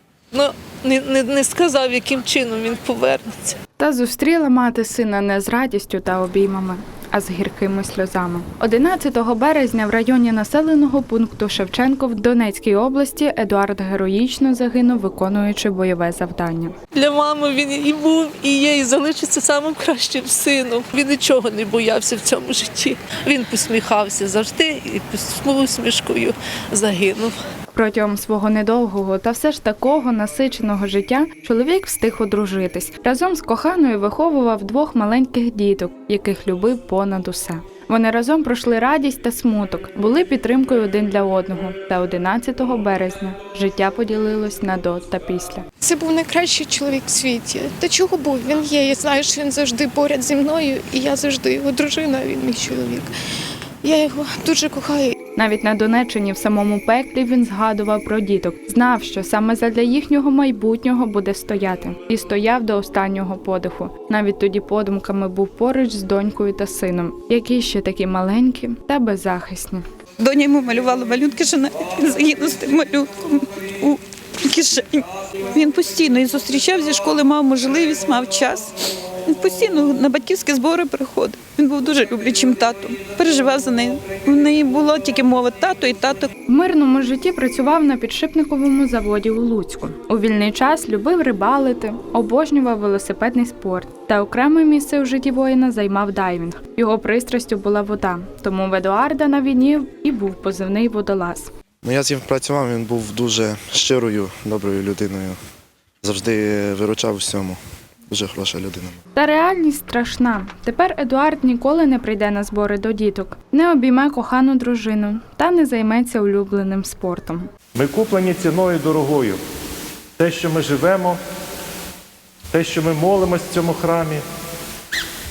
Ну, не, не, не сказав, яким чином він повернеться. Та зустріла мати сина не з радістю та обіймами, а з гіркими сльозами. 11 березня в районі населеного пункту Шевченко в Донецькій області Едуард героїчно загинув, виконуючи бойове завдання. Для мами він і був, і є, і залишиться самим кращим сином. Він нічого не боявся в цьому житті. Він посміхався завжди і усмішкою загинув. Протягом свого недовгого та все ж такого насиченого життя чоловік встиг одружитись. Разом з коханою виховував двох маленьких діток, яких любив понад усе. Вони разом пройшли радість та смуток, були підтримкою один для одного. Та 11 березня життя поділилось на до та після. Це був найкращий чоловік в світі. Та чого був? Він є. Я знаю, що він завжди поряд зі мною, і я завжди його дружина, він мій чоловік. Я його дуже кохаю. Навіть на Донеччині в самому пеклі він згадував про діток, знав, що саме задля їхнього майбутнього буде стояти, і стояв до останнього подиху. Навіть тоді подумками був поруч з донькою та сином, які ще такі маленькі та беззахисні. Доня йому малювала малюнки, що навіть він загинув з тим малюнком у кишені. Він постійно і зустрічав зі школи, мав можливість, мав час. Він постійно на батьківські збори приходив. Він був дуже люблячим татом, переживав за неї. У неї було тільки мова тато і тато. В мирному житті працював на підшипниковому заводі у Луцьку. У вільний час любив рибалити, обожнював велосипедний спорт. Та окреме місце у житті воїна займав дайвінг. Його пристрастю була вода, тому в Едуарда на війні і був позивний водолаз. Ну, я з ним працював, він був дуже щирою, доброю людиною. Завжди виручав у всьому. Дуже хороша людина. Та реальність страшна. Тепер Едуард ніколи не прийде на збори до діток, не обійме кохану дружину та не займеться улюбленим спортом. Ми куплені ціною дорогою. Те, що ми живемо, те, що ми молимось в цьому храмі,